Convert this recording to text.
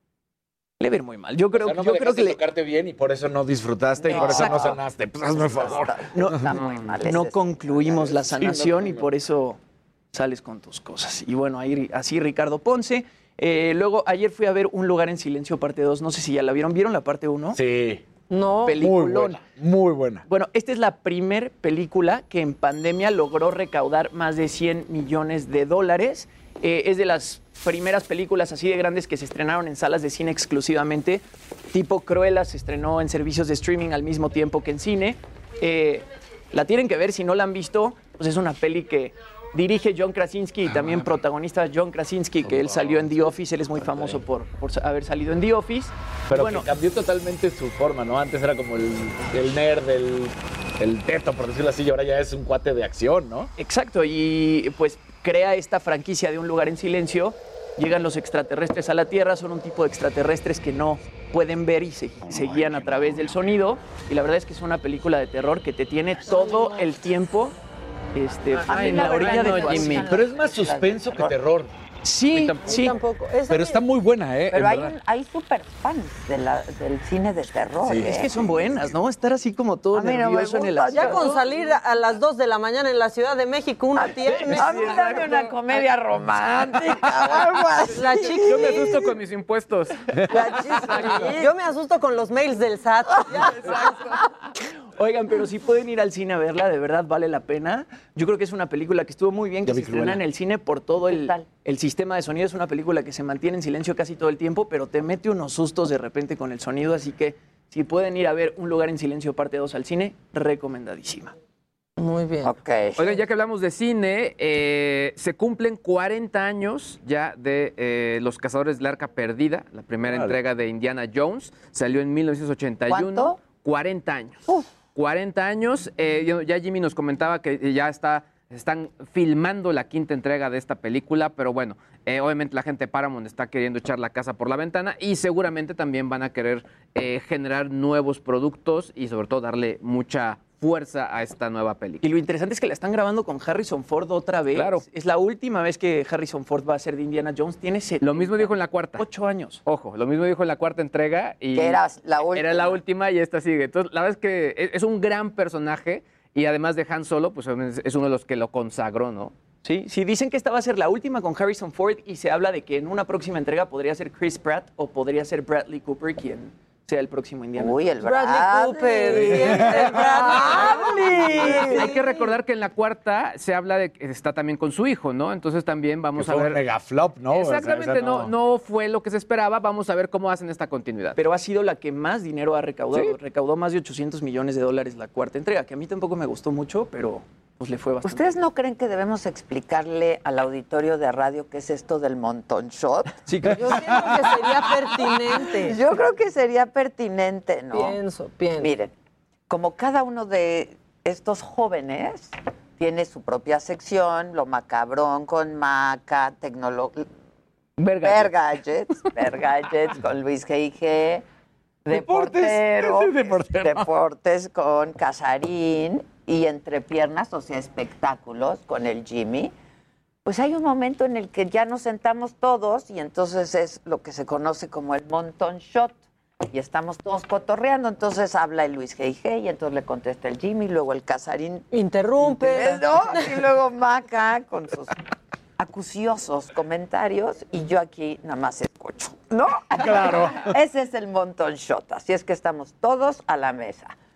le ver muy mal. Yo creo, O sea, no este yo me creo que dejaste le, tocarte bien y por eso no disfrutaste y por eso no sanaste. Pues hazme favor. no, no ese concluimos la Sí, no, no, sanación y por eso sales con tus cosas. Y bueno, ahí, así Ricardo Ponce. Eh, luego, ayer fui a ver Un lugar en silencio, parte 2. No sé si ya la vieron. ¿Vieron la parte 1? Sí. No. Muy Peliculón. buena, muy buena. Bueno, esta es la primer película que en pandemia logró recaudar más de 100 millones de dólares. Eh, es de las primeras películas así de grandes que se estrenaron en salas de cine exclusivamente. Tipo Cruella se estrenó en servicios de streaming al mismo tiempo que en cine. Eh, la tienen que ver, si no la han visto, pues es una peli que dirige John Krasinski Ah, y también protagonista John Krasinski, que él salió en The Office, él es muy famoso por, por haber salido en The Office. Pero bueno, que cambió totalmente su forma, ¿no? Antes era como el, el nerd, el, el teto, por decirlo así, y ahora ya es un cuate de acción, ¿no? Exacto, y pues crea esta franquicia de un lugar en silencio. Llegan los extraterrestres a la Tierra, son un tipo de extraterrestres que no pueden ver y se, se guían a través del sonido. Y la verdad es que es una película de terror que te tiene todo el tiempo este, en la, orilla de tu asiento. Pero es más suspenso que terror. Sí, sí. tampoco. Esa Pero me- está muy buena, ¿eh? Pero En hay, verdad. un- hay super fans de la- del cine de terror. ¿eh? Sí. Es que son buenas, ¿no? Estar así como todo A mí no me nervioso en el gusta, Ya asiento. con salir a las 2 de la mañana en la Ciudad de México, uno tiene. A mí dame una comedia romántica. La chiquis. Yo me asusto con mis impuestos. Yo me asusto con los mails del SAT. Oigan, pero si pueden ir al cine a verla, de verdad vale la pena. Yo creo que es una película que estuvo muy bien, que Ya se vi estrena Cruella. en el cine por todo el, el sistema de sonido. Es una película que se mantiene en silencio casi todo el tiempo, pero te mete unos sustos de repente con el sonido. Así que si pueden ir a ver Un lugar en silencio parte 2 al cine, recomendadísima. Muy bien. Ok. Oigan, ya que hablamos de cine, eh, se cumplen 40 años ya de eh, Los Cazadores de la Arca Perdida, la primera Órale. entrega de Indiana Jones. Salió en 1981. ¿Cuánto? 40 años. 40 años. eh, ya- ya Jimmy nos comentaba que eh, ya está, están filmando la quinta entrega de esta película, pero bueno, eh, obviamente la gente de Paramount está queriendo echar la casa por la ventana y seguramente también van a querer eh, generar nuevos productos y sobre todo darle mucha fuerza a esta nueva película. Y lo interesante es que la están grabando con Harrison Ford otra vez. Claro. Es la última vez que Harrison Ford va a ser de Indiana Jones. Tiene Lo mismo dijo en la cuarta. Ocho años. Ojo, lo mismo dijo en la cuarta entrega. Y Que era la Era la última y esta sigue. Entonces, la verdad es que e-, es, es un gran personaje y además de Han Solo, pues obviamente, es es uno de los que lo consagró, ¿no? Sí, sí, dicen que esta va a ser la última con Harrison Ford y se habla de que en una próxima entrega podría ser Chris Pratt o podría ser Bradley Cooper quien sea el próximo Indiana. Uy, el Bradley Cooper. siempre el Bradley. Hay que recordar que en la cuarta se habla de que está también con su hijo, ¿no? Entonces también vamos Que fue a ver. un mega flop, ¿no? O sea, Exactamente, o sea, no. no fue lo que se esperaba. Vamos a ver cómo hacen esta continuidad. Pero ha sido la que más dinero ha recaudado. Sí. Recaudó más de 800 millones de dólares la cuarta entrega, que a mí tampoco me gustó mucho, pero pues le fue bastante. ¿Ustedes no creen que debemos explicarle al auditorio de radio qué es esto del montón shot? Sí, claro. Yo siento que sería pertinente. Yo creo que sería pertinente, ¿no? Pienso, pienso. Miren, como cada uno de estos jóvenes tiene su propia sección, lo macabrón con maca, tecnolo... Ver gadgets, ver gadgets con Luis G.I.G., deportero, este, deportes con Casarín y entre piernas, o sea, espectáculos con el Jimmy. Pues hay un momento en el que ya nos sentamos todos y entonces es lo que se conoce como el montón shot y estamos todos cotorreando. Entonces habla el Luis G.I.G. y entonces le contesta el Jimmy, luego el Casarín. Interrumpe. ¿no? Y luego Maca con sus acuciosos comentarios y yo aquí nada más escucho, ¿no? Claro. Ese es el montón shot, así es que estamos todos a la mesa.